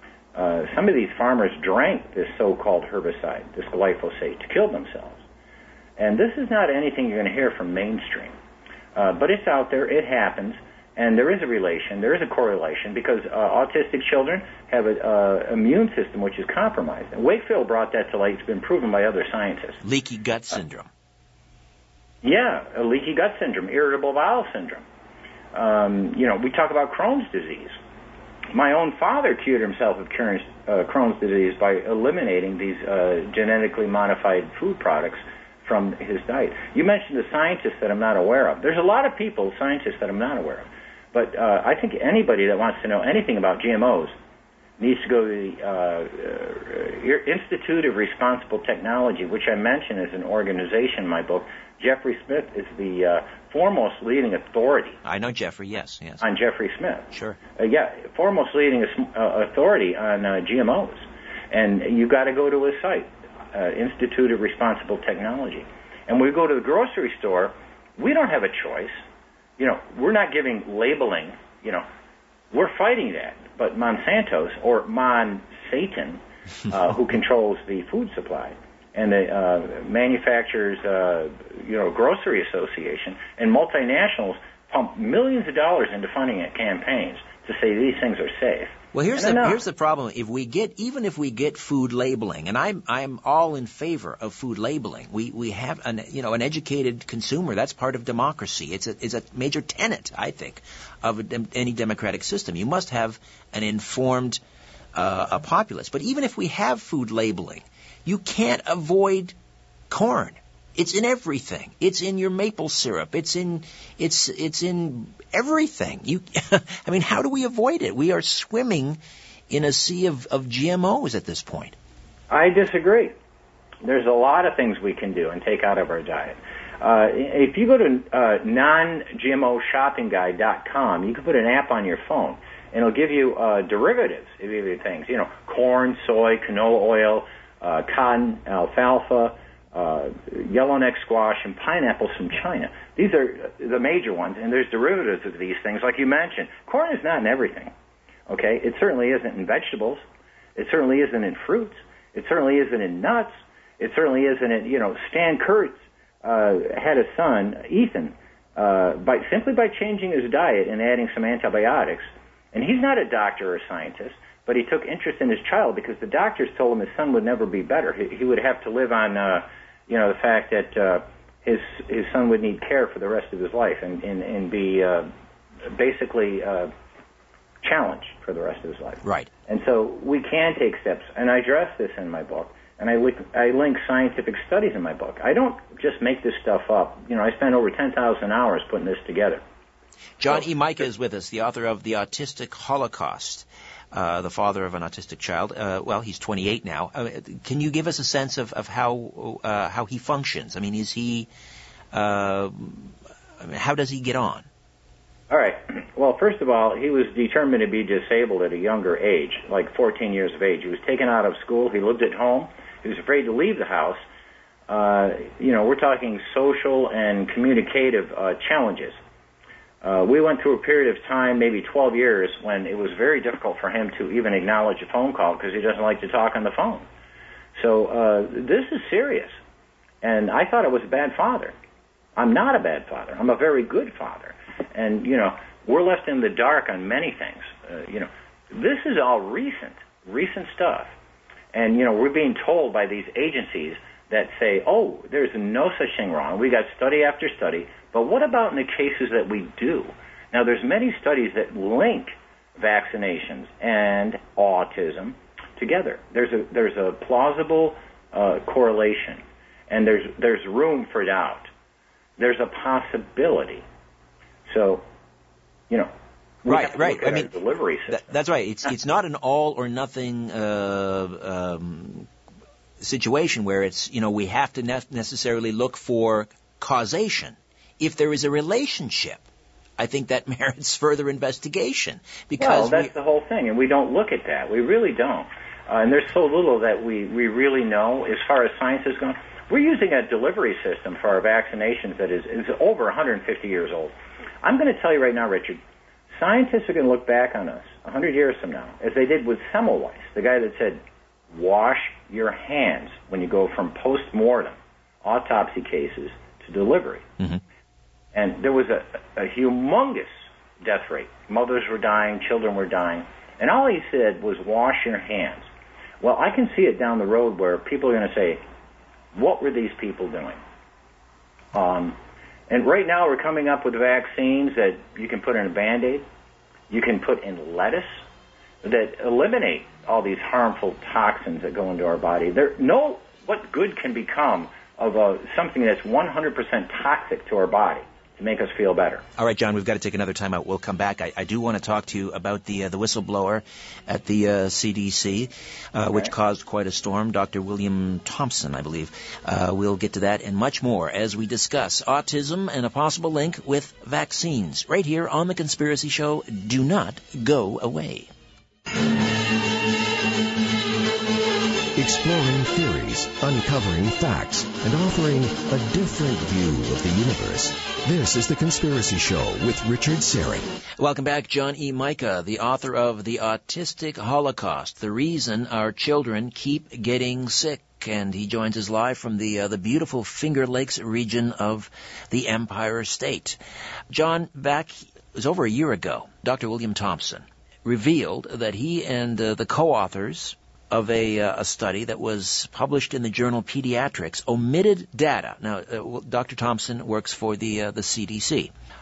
Uh, some of these farmers drank this so-called herbicide, this glyphosate, to kill themselves. And this is not anything you're going to hear from mainstream. Uh, but it's out there, it happens, and there is a relation, there is a correlation, because uh, autistic children have an uh, immune system which is compromised. And Wakefield brought that to light. It's been proven by other scientists. Leaky gut syndrome. yeah, a leaky gut syndrome, irritable bowel syndrome. Um, you know, we talk about Crohn's disease my own father cured himself of Crohn's, uh, Crohn's disease by eliminating these uh, genetically modified food products from his diet. You mentioned the scientists that I'm not aware of. There's a lot of people, scientists that I'm not aware of. But uh, I think anybody that wants to know anything about GMOs needs to go to the uh, uh, Institute of Responsible Technology, which I mention as an organization in my book. Jeffrey Smith is the uh, foremost leading authority. I know Jeffrey, yes, yes. On Jeffrey Smith. Sure. Uh, yeah, foremost leading uh, authority on uh, GMOs. And you've got to go to his site, uh, Institute of Responsible Technology. And we go to the grocery store, we don't have a choice. You know, we're not giving labeling, you know, we're fighting that. But Monsanto's or Mon Satan, uh, who controls the food supply, and the uh, manufacturers, uh, you know, grocery association and multinationals pump millions of dollars into funding campaigns to say these things are safe. Well, here's the here's the problem. If we get even if we get food labeling, and I'm I'm all in favor of food labeling. We we have an you know an educated consumer. That's part of democracy. It's a it's a major tenet, I think, of a, any democratic system. You must have an informed uh, a populace. But even if we have food labeling, you can't avoid corn. It's in everything. It's in your maple syrup. It's in it's it's in everything. You I mean, how do we avoid it? We are swimming in a sea of, of GMOs at this point. I disagree. There's a lot of things we can do and take out of our diet. Uh, if you go to uh, non-GMOshoppingguide.com, you can put an app on your phone, and it'll give you uh, derivatives of things. You know, corn, soy, canola oil, uh, cotton, alfalfa, uh, yellowneck squash, and pineapples from China. These are the major ones, and there's derivatives of these things, like you mentioned. Corn is not in everything. Okay, it certainly isn't in vegetables. It certainly isn't in fruits. It certainly isn't in nuts. It certainly isn't in you know. Stan Kurtz uh, had a son, Ethan, uh, by simply by changing his diet and adding some antibiotics. And he's not a doctor or a scientist but he took interest in his child because the doctors told him his son would never be better. He, he would have to live on, uh, you know, the fact that uh, his his son would need care for the rest of his life and and, and be uh, basically uh, challenged for the rest of his life. Right. And so we can take steps, and I address this in my book. And I link, I link scientific studies in my book. I don't just make this stuff up. You know, I spent over 10,000 hours putting this together. John E. Micah is with us, the author of The Autistic Holocaust. Uh, the father of an autistic child. Uh, well, he's 28 now. Uh, can you give us a sense of, of how uh, how he functions? I mean, is he Uh, how does he get on? All right. Well, first of all, he was determined to be disabled at a younger age, like 14 years of age. He was taken out of school. He lived at home. He was afraid to leave the house. Uh, you know, we're talking social and communicative uh, challenges. Uh, we went through a period of time, maybe 12 years, when it was very difficult for him to even acknowledge a phone call because he doesn't like to talk on the phone. So uh, this is serious. And I thought I was a bad father. I'm not a bad father. I'm a very good father. And, you know, we're left in the dark on many things. Uh, you know, this is all recent, recent stuff. And, you know, we're being told by these agencies that say, oh, there's no such thing wrong. We got study after study. But what about in the cases that we do? Now, there's many studies that link vaccinations and autism together. There's a there's a plausible uh, correlation, and there's there's room for doubt. There's a possibility. So, you know, right, right. I mean, delivery system. That, that's right. It's it's not an all or nothing uh, um, situation where it's you know we have to ne- necessarily look for causation. If there is a relationship, I think that merits further investigation. Because well, that's we, the whole thing, and we don't look at that. We really don't. Uh, and there's so little that we, we really know as far as science is going. We're using a delivery system for our vaccinations that is, is over 150 years old. I'm going to tell you right now, Richard, scientists are going to look back on us 100 years from now, as they did with Semmelweis, the guy that said, wash your hands when you go from post-mortem autopsy cases to delivery. Mm-hmm. And there was a, a humongous death rate. Mothers were dying, children were dying. And all he said was, wash your hands. Well, I can see it down the road where people are going to say, what were these people doing? Um, and right now we're coming up with vaccines that you can put in a Band-Aid, you can put in lettuce, that eliminate all these harmful toxins that go into our body. There, no, what good can become of a, something that's 100% toxic to our body? To make us feel better. All right, John, we've got to take another time out. We'll come back. I, I do want to talk to you about the uh, the whistleblower at the uh, CDC, uh, okay. which caused quite a storm. Dr. William Thompson, I believe. Uh, we'll get to that and much more as we discuss autism and a possible link with vaccines right here on the Conspiracy Show. Do not go away. exploring theories, uncovering facts, and offering a different view of the universe. This is The Conspiracy Show with Richard Syrett. Welcome back, John E. Micah, the author of The Autistic Holocaust, The Reason Our Children Keep Getting Sick and he joins us live from the uh, the beautiful Finger Lakes region of the Empire State. John, back it was over a year ago. Dr. William Thompson revealed that he and uh, the co-authors of a, uh, a study that was published in the journal Pediatrics omitted data. Now, uh, Dr. Thompson works for the uh, the CDC,